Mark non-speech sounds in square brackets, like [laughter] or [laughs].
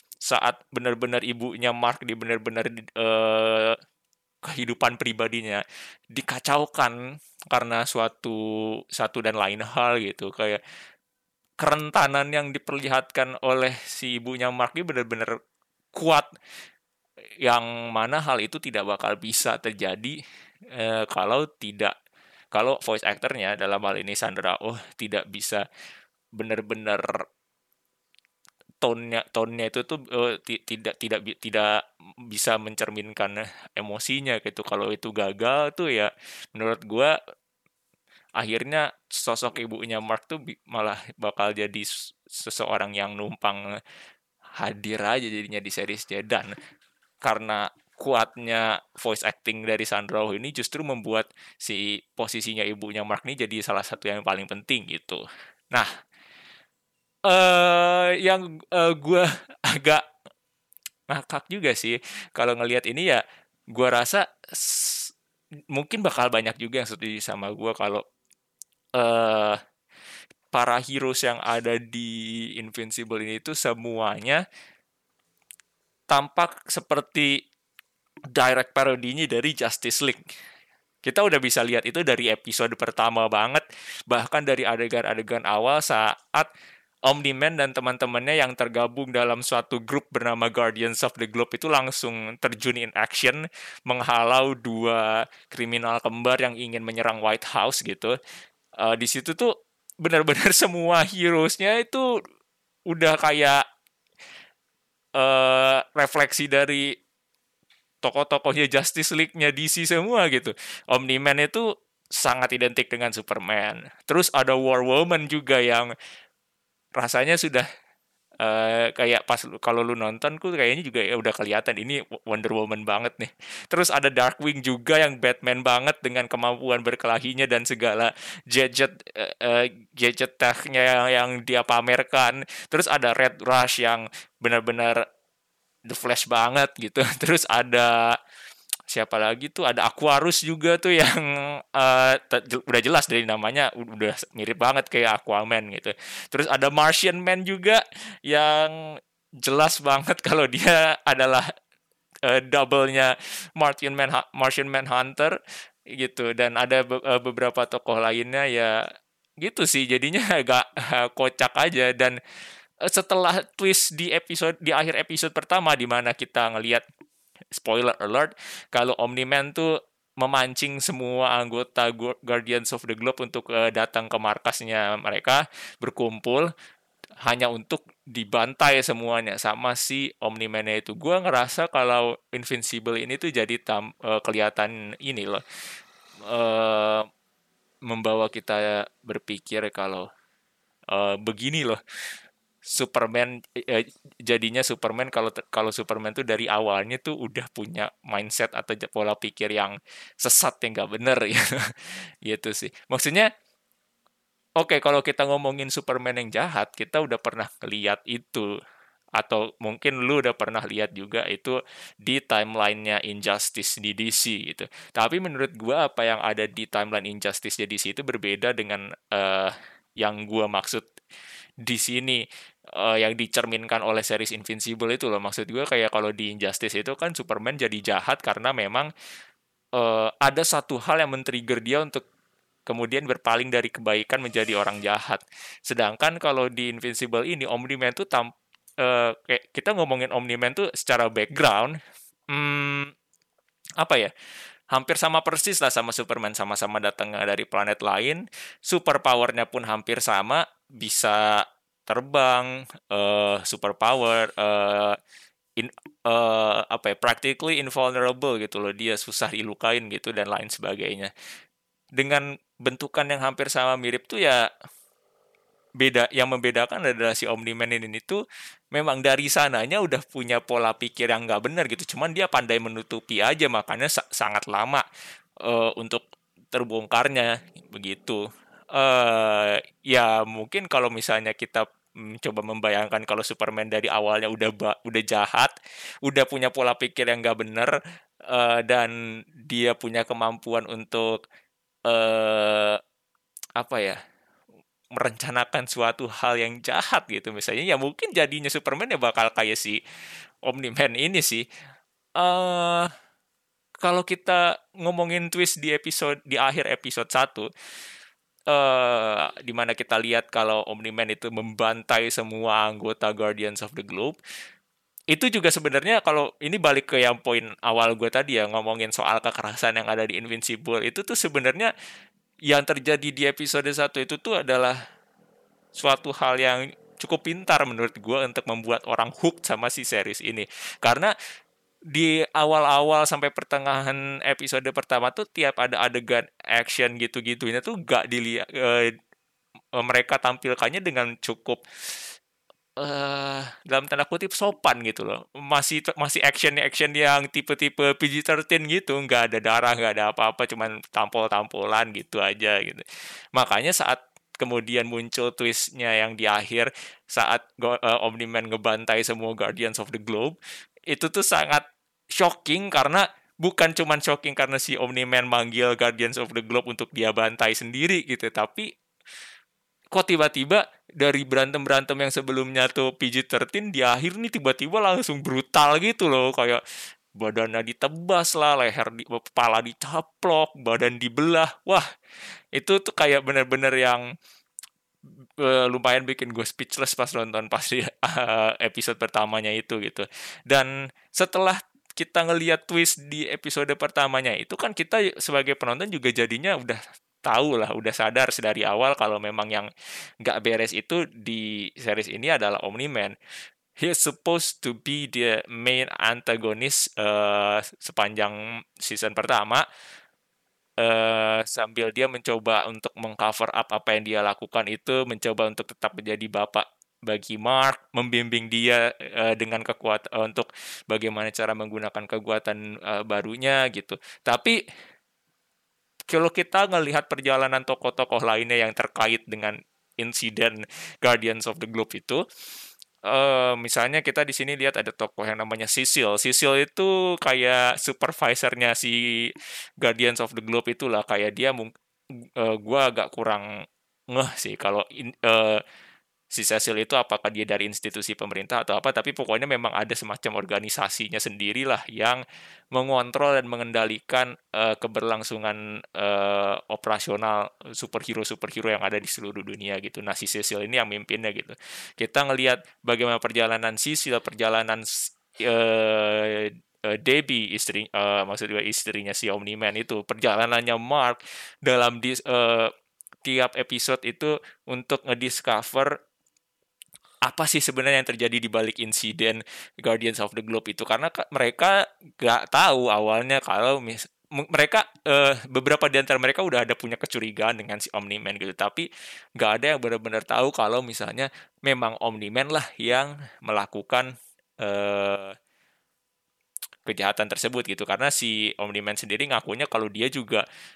saat benar-benar ibunya Mark di benar-benar uh, kehidupan pribadinya dikacaukan karena suatu satu dan lain hal gitu. Kayak kerentanan yang diperlihatkan oleh si ibunya Mark ini benar-benar kuat. Yang mana hal itu tidak bakal bisa terjadi eh, kalau tidak kalau voice actornya dalam hal ini Sandra Oh tidak bisa benar-benar tone-nya tone-nya itu tuh uh, tidak tidak tidak bisa mencerminkan emosinya gitu. Kalau itu gagal tuh ya menurut gua akhirnya sosok ibunya Mark tuh malah bakal jadi seseorang yang numpang hadir aja jadinya di series dan karena kuatnya voice acting dari Sandra Oh ini justru membuat si posisinya ibunya Mark ini jadi salah satu yang paling penting gitu. Nah, uh, yang uh, eh, gue [laughs] agak ngakak juga sih kalau ngelihat ini ya gue rasa mungkin bakal banyak juga yang setuju sama gue kalau uh, para heroes yang ada di Invincible ini itu semuanya tampak seperti direct parodinya dari Justice League. Kita udah bisa lihat itu dari episode pertama banget, bahkan dari adegan-adegan awal saat Omni-Man dan teman-temannya yang tergabung dalam suatu grup bernama Guardians of the Globe itu langsung terjun in action menghalau dua kriminal kembar yang ingin menyerang White House gitu. Uh, di situ tuh benar-benar [laughs] semua heroesnya itu udah kayak uh, refleksi dari tokoh-tokohnya Justice League-nya DC semua gitu. Omni-Man itu sangat identik dengan Superman. Terus ada War Woman juga yang rasanya sudah uh, kayak pas kalau lu nonton ku kayaknya juga ya udah kelihatan ini Wonder Woman banget nih. Terus ada Darkwing juga yang Batman banget dengan kemampuan berkelahinya dan segala gadget uh, uh, gadget technya yang, yang dia pamerkan. Terus ada Red Rush yang benar-benar The Flash banget gitu. [laughs] Terus ada siapa lagi tuh ada Aquarus juga tuh yang uh, udah jelas dari namanya udah mirip banget kayak Aquaman gitu. Terus ada Martian Man juga yang jelas banget [laughs] kalau dia adalah uh, double-nya Martian Man Martian Man Hunter gitu dan ada be uh, beberapa tokoh lainnya ya gitu sih jadinya [laughs] agak uh, kocak aja dan setelah twist di episode di akhir episode pertama di mana kita ngelihat spoiler alert kalau Omni-Man tuh memancing semua anggota Guardians of the Globe untuk uh, datang ke markasnya mereka berkumpul hanya untuk dibantai semuanya sama si Omni-Man itu. Gue ngerasa kalau Invincible ini tuh jadi tam, uh, kelihatan ini loh. Uh, membawa kita berpikir kalau uh, begini loh. Superman eh, jadinya Superman kalau kalau Superman tuh dari awalnya tuh udah punya mindset atau pola pikir yang sesat yang nggak bener [laughs] ya. Gitu sih. Maksudnya oke okay, kalau kita ngomongin Superman yang jahat kita udah pernah lihat itu. Atau mungkin lu udah pernah lihat juga itu di timelinenya Injustice di DC gitu. Tapi menurut gua apa yang ada di timeline Injustice di DC itu berbeda dengan uh, yang gua maksud di sini uh, yang dicerminkan oleh series Invincible itu loh maksud gue kayak kalau di Injustice itu kan Superman jadi jahat karena memang uh, ada satu hal yang men-trigger dia untuk kemudian berpaling dari kebaikan menjadi orang jahat. Sedangkan kalau di Invincible ini Omni-Man tuh tam uh, kayak kita ngomongin Omni-Man tuh secara background hmm, apa ya? hampir sama persis lah sama Superman sama-sama datang dari planet lain super powernya pun hampir sama bisa terbang uh, super power uh, in uh, apa ya practically invulnerable gitu loh. Dia susah dilukain gitu dan lain sebagainya. Dengan bentukan yang hampir sama mirip tuh ya beda yang membedakan adalah si Omni-Man ini tuh memang dari sananya udah punya pola pikir yang nggak benar gitu. Cuman dia pandai menutupi aja makanya sa sangat lama uh, untuk terbongkarnya begitu uh, ya mungkin kalau misalnya kita mencoba membayangkan kalau Superman dari awalnya udah udah jahat, udah punya pola pikir yang nggak bener uh, dan dia punya kemampuan untuk uh, apa ya merencanakan suatu hal yang jahat gitu misalnya ya mungkin jadinya Superman ya bakal kayak si Omni-Man ini sih. Uh, kalau kita ngomongin twist di episode di akhir episode 1 uh, mana kita lihat kalau Omni-Man itu membantai semua anggota Guardians of the Globe itu juga sebenarnya kalau ini balik ke yang poin awal gue tadi ya ngomongin soal kekerasan yang ada di Invincible itu tuh sebenarnya yang terjadi di episode 1 itu tuh adalah suatu hal yang cukup pintar menurut gue untuk membuat orang hook sama si series ini. Karena di awal-awal sampai pertengahan episode pertama tuh tiap ada adegan action gitu-gitunya tuh gak dilihat uh, mereka tampilkannya dengan cukup uh, dalam tanda kutip sopan gitu loh. Masih masih action action yang tipe-tipe PG-13 gitu nggak ada darah nggak ada apa-apa cuman tampol-tampolan gitu aja gitu. Makanya saat kemudian muncul twistnya yang di akhir saat uh, Omni-Man ngebantai semua Guardians of the Globe itu tuh sangat shocking karena bukan cuman shocking karena si Omni-Man manggil Guardians of the Globe untuk dia bantai sendiri gitu, tapi kok tiba-tiba dari berantem-berantem yang sebelumnya tuh PG-13 di akhir nih tiba-tiba langsung brutal gitu loh kayak badannya ditebas lah, leher di, kepala dicaplok, badan dibelah. Wah, itu tuh kayak bener-bener yang uh, lumayan bikin gue speechless pas nonton pas di uh, episode pertamanya itu gitu. Dan setelah kita ngelihat twist di episode pertamanya itu kan kita sebagai penonton juga jadinya udah tahu lah, udah sadar dari awal kalau memang yang nggak beres itu di series ini adalah Omni-Man. He's supposed to be the main antagonist uh, sepanjang season pertama uh, sambil dia mencoba untuk mengcover up apa yang dia lakukan itu mencoba untuk tetap menjadi bapak bagi Mark membimbing dia uh, dengan kekuatan uh, untuk bagaimana cara menggunakan kekuatan uh, barunya gitu. Tapi kalau kita ngelihat perjalanan tokoh-tokoh lainnya yang terkait dengan insiden Guardians of the Globe itu uh, misalnya kita di sini lihat ada tokoh yang namanya Cecil. Cecil itu kayak supervisornya si Guardians of the Globe itulah kayak dia uh, gua agak kurang ngeh sih kalau uh, si Cecil itu apakah dia dari institusi pemerintah atau apa tapi pokoknya memang ada semacam organisasinya sendirilah yang mengontrol dan mengendalikan uh, keberlangsungan uh, operasional superhero superhero yang ada di seluruh dunia gitu. Nah si Cecil ini yang mimpinnya gitu. Kita ngelihat bagaimana perjalanan Cecil perjalanan uh, uh, Debbie istri uh, maksudnya istrinya si Omni-Man itu perjalanannya Mark dalam dis, uh, tiap episode itu untuk ngediscover apa sih sebenarnya yang terjadi di balik insiden Guardians of the Globe itu? Karena mereka gak tahu awalnya kalau mis mereka uh, beberapa di antara mereka udah ada punya kecurigaan dengan si Omni-Man gitu. Tapi nggak ada yang benar-benar tahu kalau misalnya memang Omni-Man lah yang melakukan uh, kejahatan tersebut gitu. Karena si Omni-Man sendiri ngakunya kalau dia juga